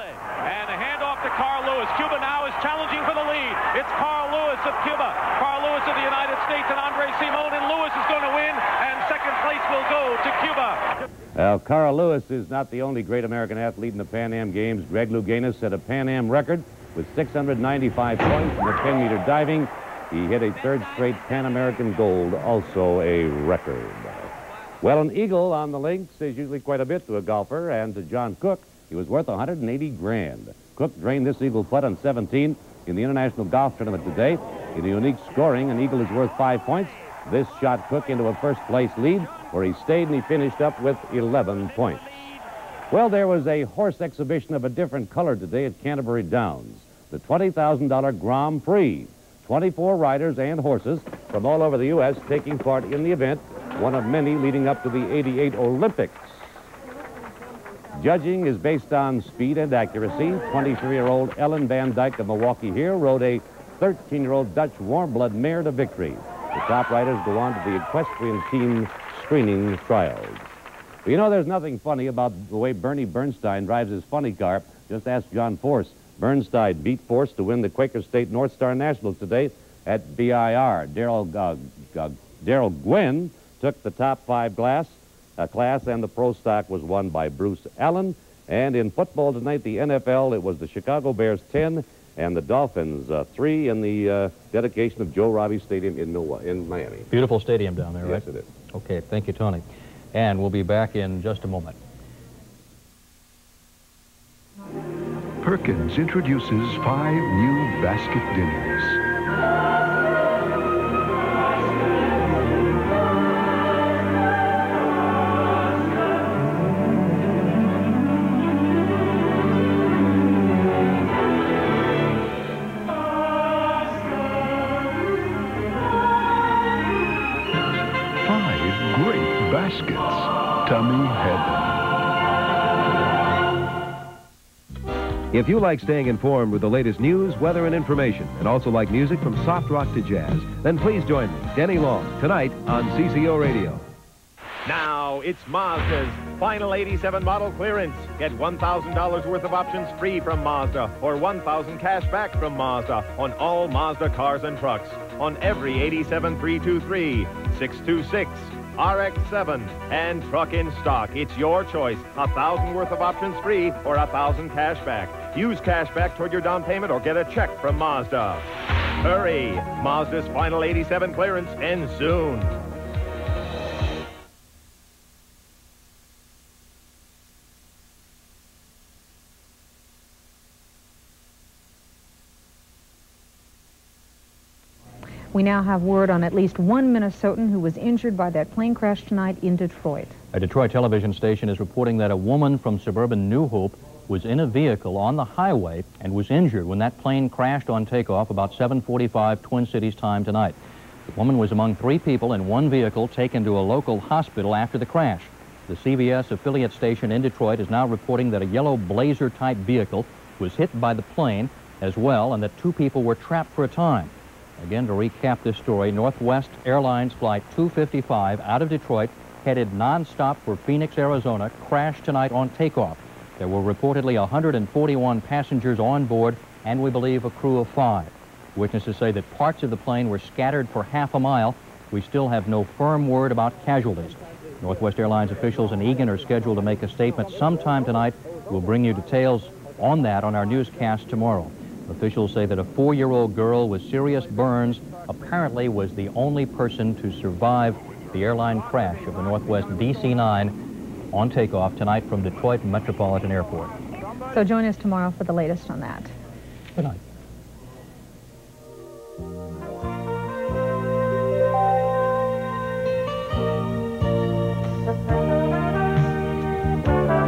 And a handoff to Carl Lewis. Cuba now is challenging for the lead. It's Carl Lewis of Cuba. Carl Lewis of the United States and Andre Simon. And Lewis is going to win. And second place will go to Cuba. Well, Carl Lewis is not the only great American athlete in the Pan Am Games. Greg Louganis set a Pan Am record with 695 points in the 10-meter diving. He hit a third straight Pan American gold, also a record. Well, an eagle on the links is usually quite a bit to a golfer, and to John Cook, he was worth 180 grand. Cook drained this eagle putt on 17 in the International Golf Tournament today. In a unique scoring, an eagle is worth five points. This shot Cook into a first-place lead, where he stayed and he finished up with 11 points. Well, there was a horse exhibition of a different color today at Canterbury Downs, the $20,000 Grand Prix. 24 riders and horses from all over the U.S. taking part in the event, one of many leading up to the 88 Olympics. Judging is based on speed and accuracy. 23-year-old Ellen Van Dyke of Milwaukee here rode a 13-year-old Dutch warm-blood mare to victory. The top riders go on to the equestrian team screening trials. But you know, there's nothing funny about the way Bernie Bernstein drives his funny car. Just ask John Force. Bernstein beat Force to win the Quaker State North Star Nationals today at BIR. Darrell uh, uh, Darrell Gwynn took the top five glass, class, and the pro stock was won by Bruce Allen. And in football tonight, the NFL, it was the Chicago Bears 10 and the Dolphins uh, 3 in the uh, dedication of Joe Robbie Stadium in, Milwaukee, in Miami. Beautiful stadium down there, right? Yes, it is. Okay, thank you, Tony. And we'll be back in just a moment. Perkins introduces five new basket dinners. If you like staying informed with the latest news, weather, and information, and also like music from soft rock to jazz, then please join me, Denny Long, tonight on CCO Radio. Now, it's Mazda's final 87 model clearance. Get $1,000 worth of options free from Mazda or 1,000 cash back from Mazda on all Mazda cars and trucks. On every 87 323, 626, RX-7, and truck in stock. It's your choice. A thousand worth of options free or a thousand cash back. Use cash back toward your down payment or get a check from Mazda. Hurry! Mazda's final 87 clearance ends soon. We now have word on at least one Minnesotan who was injured by that plane crash tonight in Detroit. A Detroit television station is reporting that a woman from suburban New Hope was in a vehicle on the highway and was injured when that plane crashed on takeoff about 7.45 Twin Cities time tonight. The woman was among three people in one vehicle taken to a local hospital after the crash. The CBS affiliate station in Detroit is now reporting that a yellow Blazer-type vehicle was hit by the plane as well and that two people were trapped for a time. Again, to recap this story, Northwest Airlines Flight 255 out of Detroit, headed nonstop for Phoenix, Arizona, crashed tonight on takeoff. There were reportedly 141 passengers on board and we believe a crew of five. Witnesses say that parts of the plane were scattered for half a mile. We still have no firm word about casualties. Northwest Airlines officials in Eagan are scheduled to make a statement sometime tonight. We'll bring you details on that on our newscast tomorrow. Officials say that a four-year-old girl with serious burns apparently was the only person to survive the airline crash of the Northwest DC-9 on takeoff tonight from Detroit Metropolitan Airport. So join us tomorrow for the latest on that. Good night.